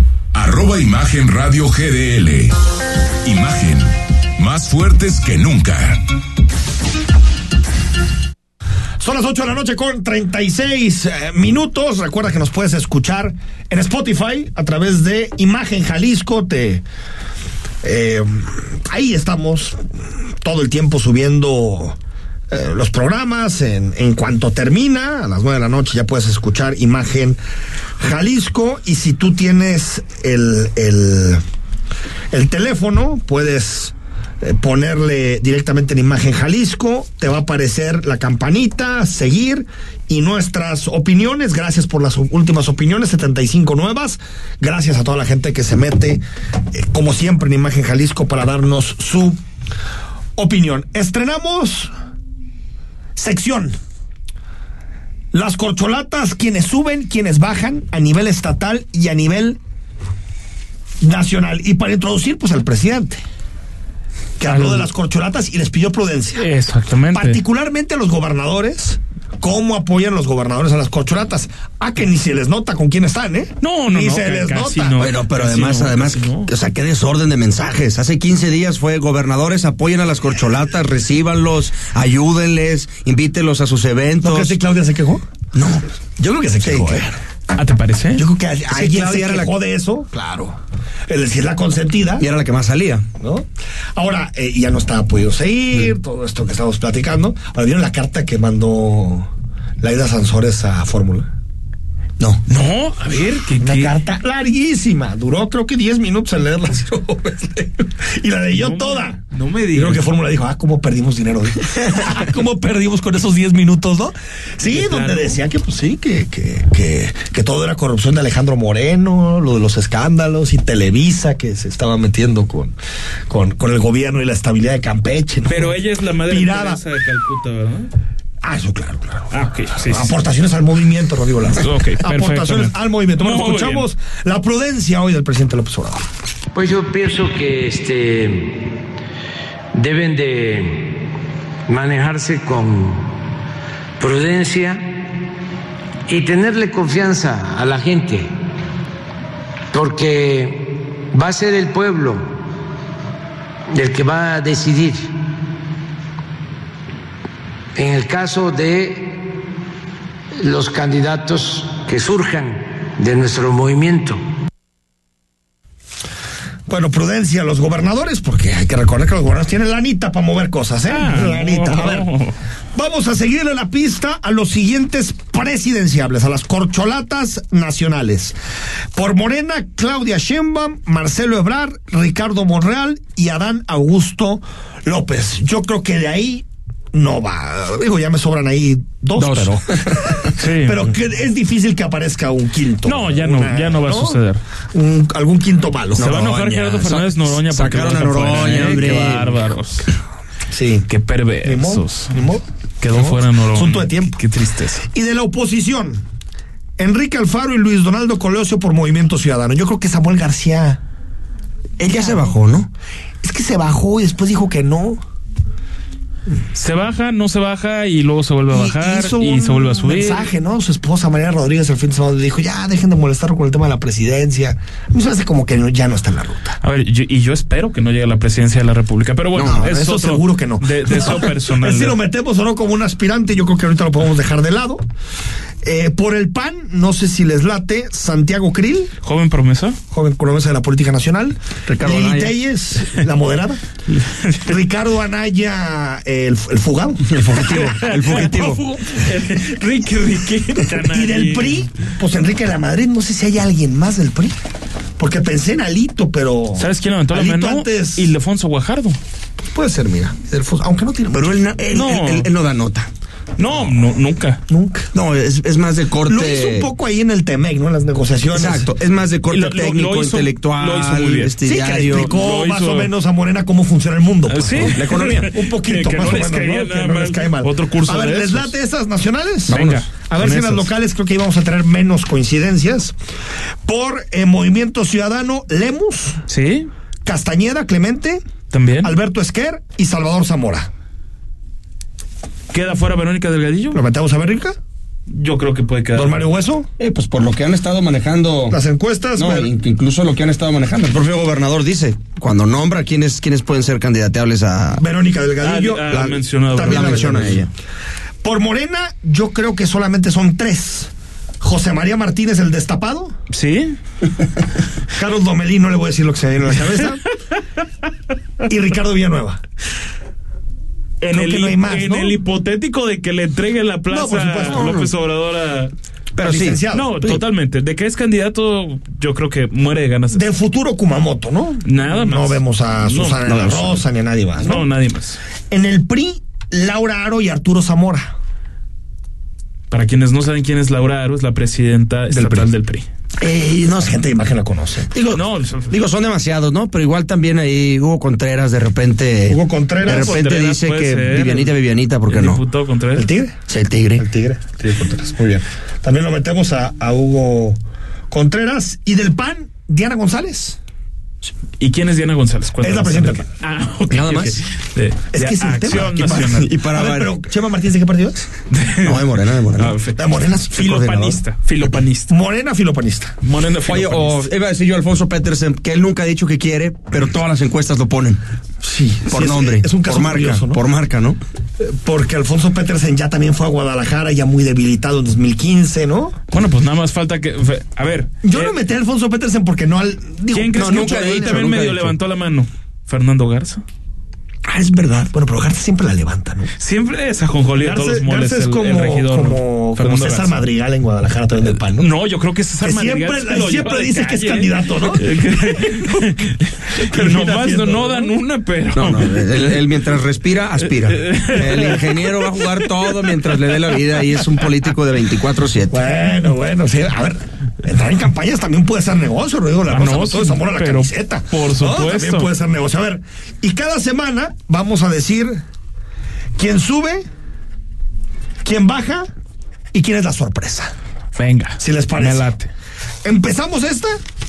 arroba Imagen Radio GDL. Imagen, más fuertes que nunca. Son las 8 de la noche con 36 eh, minutos. Recuerda que nos puedes escuchar en Spotify a través de Imagen Jalisco. Te, eh, ahí estamos todo el tiempo subiendo eh, los programas. En, en cuanto termina, a las 9 de la noche ya puedes escuchar Imagen Jalisco. Y si tú tienes el, el, el teléfono, puedes eh, ponerle directamente en imagen Jalisco, te va a aparecer la campanita, seguir y nuestras opiniones. Gracias por las últimas opiniones, 75 nuevas. Gracias a toda la gente que se mete, eh, como siempre, en imagen Jalisco para darnos su opinión. Estrenamos sección. Las corcholatas, quienes suben, quienes bajan a nivel estatal y a nivel nacional. Y para introducir, pues al presidente que habló de las corcholatas y les pidió prudencia. Exactamente. Particularmente a los gobernadores, cómo apoyan los gobernadores a las corcholatas. Ah, que ni se les nota con quién están, ¿eh? No, no, ni no, se que les casi nota. no. Bueno, pero casi además, no, además, casi no. o sea, qué desorden de mensajes. Hace 15 días fue gobernadores, apoyen a las corcholatas, recíbanlos, ayúdenles, invítenlos a sus ¿No crees eventos. que Claudia se quejó? No, yo creo que se quejó, ¿eh? ¿Ah, te parece? Yo creo que a- alguien Claudia se era la- quejó de eso. Claro. Es decir, la consentida. Y era la que más salía. ¿no? Ahora, eh, ya no está podido seguir, todo esto que estamos platicando. Ahora, ¿vieron la carta que mandó Laida Sansores a Fórmula? No. No, a ver, que Una carta larguísima. Duró creo que 10 minutos en leerla. Ciro Gómez Leiva. y la leyó No, toda. no me Y digas. Creo que Fórmula dijo, ah, cómo perdimos dinero hoy. cómo perdimos con esos 10 minutos, ¿no? Sí, Sí, donde claro. decía que pues sí, que, que, que, que todo era corrupción de Alejandro Moreno, lo de los escándalos y Televisa que se estaba metiendo con, con, con el gobierno y la estabilidad de Campeche. ¿no? Pero ella es la madre Pirada. Teresa de Calcuta, ¿verdad? Ah, eso claro, claro. Ah, ok, sí, sí, sí. Aportaciones al movimiento, Rodrigo Lara. Ok, Aportaciones perfectamente. al movimiento. Bueno, Muy bien. escuchamos la prudencia hoy del presidente López Obrador. Pues yo pienso que este deben de manejarse con prudencia y tenerle confianza a la gente, porque va a ser el pueblo el que va a decidir. En el caso de los candidatos que surjan de nuestro movimiento. Bueno, prudencia a los gobernadores, porque hay que recordar que los gobernadores tienen lanita para mover cosas, ¿eh? Ah, lanita. no. A ver, vamos a seguirle la pista a los siguientes presidenciables, a las corcholatas nacionales. Por Morena, Claudia Sheinbaum, Marcelo Ebrard, Ricardo Monreal y Adán Augusto López. Yo creo que de ahí no va. Digo, ya me sobran ahí dos, Dos. pero... Sí. Pero que es difícil que aparezca un quinto. No, ya no, ya no va a suceder. Un- algún quinto malo. Se va a enojar Noroña. Gerardo Fernández Sa- Noroña porque sacaron lo dejan a Noroña, fuera, ¿eh? hombre. Qué bárbaros. Sí. Qué Ni modo, perversos. ni modo. Quedó Ni modo. fuera Noroña. Asunto de tiempo. Qué tristeza. Y de la oposición, Enrique Alfaro y Luis Donaldo Colosio por Movimiento Ciudadano. Yo creo que Samuel García Él ya se bajó, ¿no? es que se bajó y después dijo que no. Se baja, no se baja y luego se vuelve a Y bajar hizo y, un se vuelve a subir. mensaje, ¿no? Su esposa María Rodríguez el fin de semana le dijo, ya dejen de molestar con el tema de la presidencia. A mí se me hace como que no- ya no está en la ruta. A ver, yo- y yo espero que no llegue a la presidencia de la República, pero bueno, No, es eso otro- seguro que no. De, de eso personal. Es si lo metemos o no como un aspirante, yo creo que ahorita lo podemos dejar de lado. Eh, por el PAN, no sé si les late, Santiago Krill. Joven promesa. joven colombiana de la política nacional. Ricardo Lili Anaya. Telles, la moderada. Ricardo Anaya, el, el fugado. El fugitivo. El fugitivo. Ricky, Ricky. Y del PRI, pues Enrique de la Madrid, no sé si hay alguien más del PRI. Porque pensé en Alito, pero. ¿Sabes quién levantó la Alito mano? antes. Ildefonso Guajardo. Puede ser, mira. del fus- aunque no tiene. mucho. Pero él, na- él- No. él- él- él no da nota. No, no, nunca. Nunca. No, es, es más de corte. Lo hizo un poco ahí en el Temec, ¿no? En las negociaciones. Exacto, es más de corte Lo- lo- lo técnico, hizo- intelectual, lo hizo muy bien. este, Sí, que le diario. explicó Lo más hizo- o menos a Morena cómo funciona el mundo. pues, Sí. ¿no? La economía. Un poquito, Que- que más o no menos. les ¿no? caía Que nada no más. les cae mal. Otro curso A ver, de ¿les esos. late esas nacionales? Venga, A ver con si en las esas. locales creo que íbamos a tener menos coincidencias. Por eh, Movimiento Ciudadano, Lemus, Sí, Castañeda, Clemente, también. Alberto Esquer y Salvador Zamora. Queda fuera Verónica Delgadillo. ¿Lo metemos a Berrica? Yo creo que puede quedar. Don Mario Hueso, Eh, pues por lo que han estado manejando. las encuestas. No, me- in- incluso lo que han estado manejando. El propio gobernador dice, cuando nombra quiénes, quiénes pueden ser candidateables a... Verónica Delgadillo. Ah, ah, la mencionado, También la la menciona mencionas. ella. Por Morena, yo creo que solamente son tres. José María Martínez, el destapado. ¿Sí? Carlos Domelí, no le voy a decir lo que se me viene a la cabeza. y Ricardo Villanueva. En, Creo el, que no hay hip- más, en ¿no? el hipotético de que le entregue la plaza por supuesto, no, a no. López Obrador a. Pero sí, Licenciado. No, Sí. totalmente. De que es candidato, yo creo que muere de ganas. Del futuro Kumamoto, ¿no? Nada más. No vemos a No, Susana no La vemos. Rosa ni a nadie más, ¿no? no, nadie más. En el PRI, Laura Aro y Arturo Zamora. Para quienes no saben quién es Laura Aro, es la presidenta estatal del PRI. Eh, no, es gente de imagen la conoce. Digo, No, digo, son demasiados, ¿no? Pero igual también ahí Hugo Contreras de repente... Hugo Contreras. De repente Contreras dice puede que ser. Vivianita, Vivianita, ¿por qué el no? diputado Contreras. ¿El Tigre? Es el tigre. El Tigre. Tigre Contreras. Muy bien. También lo metemos a, a Hugo Contreras. Y del PAN, Diana González. ¿Y quién es Diana González? Es la Cuéntanos. presidenta del PAN. Ah, ok, Nada ok. más. De- Es de que es el tema. Acción Y para- Nacional. Y para a ver, ver- pero Chema Martínez, ¿de qué partido es? No, de Morena, de Morena. Ah, perfecto. La Morena. Filopanista. Filopanista. Morena filopanista. Morena Oye, o filopanista. iba a decir yo Alfonso Petersen, que él nunca ha dicho que quiere, pero todas las encuestas lo ponen. Sí. Por sí, es- nombre, Es, un caso por marca, curioso, ¿no? Eh, por marca, ¿no? Porque Alfonso Petersen ya también fue a Guadalajara, ya muy debilitado en 2015, ¿no? Bueno, pues nada más falta que. fe- A ver. Yo eh, no metí a Alfonso Petersen porque no al. Digo, ¿Quién crees no, que nunca por he ahí dicho, también nunca he medio dicho. levantó la mano? Fernando Garza. Ah, es verdad. Bueno, pero Garza siempre la levanta, ¿no? Siempre es ajonjolí a todos los Garza, moles. Garza es el- el como, regidor, ¿no? como, como Fernando César Garza. Eh, Madrigal en Guadalajara también del PAN, ¿no? No, yo creo que César Que Madrigal siempre- se lo siempre lleva de dice que es calle, ¿eh? candidato, ¿no? Que Termina nomás siendo, no, no ¿no? dan una, pero. No, no, él, él mientras respira, aspira. El ingeniero va a jugar todo mientras le dé la vida y es un político de 24-7. Bueno, bueno, sí. A ver, entrar en campañas también puede ser negocio, Rodrigo La Ah, Rosa, no, no, todo es amor a la pero camiseta. por No, supuesto. También puede ser negocio. A ver, y cada semana vamos a decir quién sube, quién baja y quién es la sorpresa. Venga. Si les parece. Me late. ¿Empezamos esta